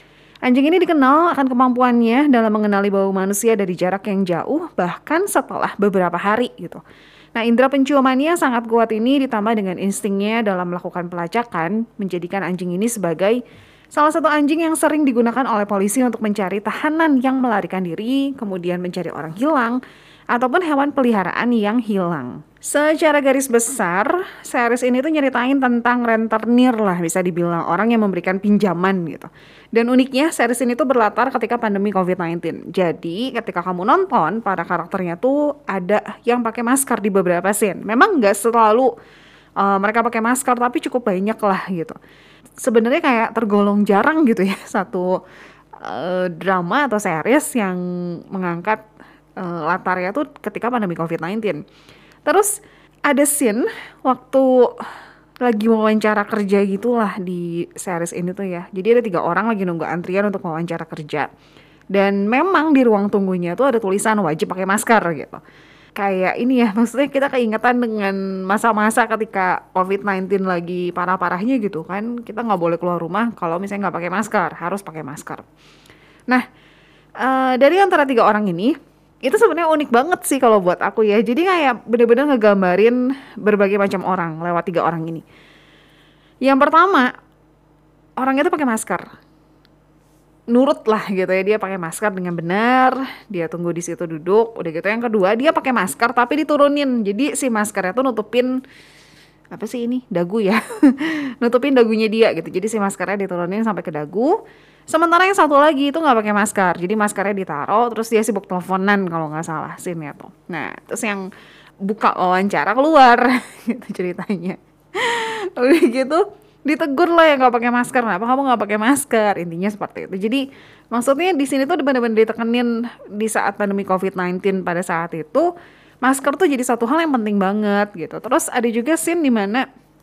Anjing ini dikenal akan kemampuannya dalam mengenali bau manusia dari jarak yang jauh, bahkan setelah beberapa hari gitu. Nah, indera penciumannya sangat kuat ini ditambah dengan instingnya dalam melakukan pelacakan, menjadikan anjing ini sebagai salah satu anjing yang sering digunakan oleh polisi untuk mencari tahanan yang melarikan diri, kemudian mencari orang hilang, ataupun hewan peliharaan yang hilang. Secara garis besar, series ini tuh nyeritain tentang rentenir lah bisa dibilang orang yang memberikan pinjaman gitu. Dan uniknya series ini tuh berlatar ketika pandemi COVID-19. Jadi ketika kamu nonton, para karakternya tuh ada yang pakai masker di beberapa scene. Memang nggak selalu uh, mereka pakai masker, tapi cukup banyak lah gitu. Sebenarnya kayak tergolong jarang gitu ya satu uh, drama atau series yang mengangkat uh, latarnya tuh ketika pandemi COVID-19. Terus ada scene waktu lagi wawancara kerja gitulah di series ini tuh ya. Jadi ada tiga orang lagi nunggu antrian untuk wawancara kerja. Dan memang di ruang tunggunya tuh ada tulisan wajib pakai masker gitu. Kayak ini ya, maksudnya kita keingetan dengan masa-masa ketika COVID-19 lagi parah-parahnya gitu kan. Kita nggak boleh keluar rumah kalau misalnya nggak pakai masker, harus pakai masker. Nah, uh, dari antara tiga orang ini, itu sebenarnya unik banget sih kalau buat aku ya. Jadi kayak bener-bener ngegambarin berbagai macam orang lewat tiga orang ini. Yang pertama, orang itu pakai masker. Nurut lah gitu ya, dia pakai masker dengan benar, dia tunggu di situ duduk, udah gitu. Yang kedua, dia pakai masker tapi diturunin. Jadi si maskernya tuh nutupin apa sih ini? Dagu ya. nutupin dagunya dia gitu. Jadi si maskernya diturunin sampai ke dagu Sementara yang satu lagi itu nggak pakai masker, jadi maskernya ditaruh, terus dia sibuk teleponan kalau nggak salah scene tuh. Nah, terus yang buka wawancara keluar, gitu ceritanya. Udah gitu ditegur lah yang nggak pakai masker, kenapa kamu nggak pakai masker? Intinya seperti itu. Jadi maksudnya di sini tuh benar-benar ditekenin di saat pandemi COVID-19 pada saat itu masker tuh jadi satu hal yang penting banget gitu. Terus ada juga scene di mana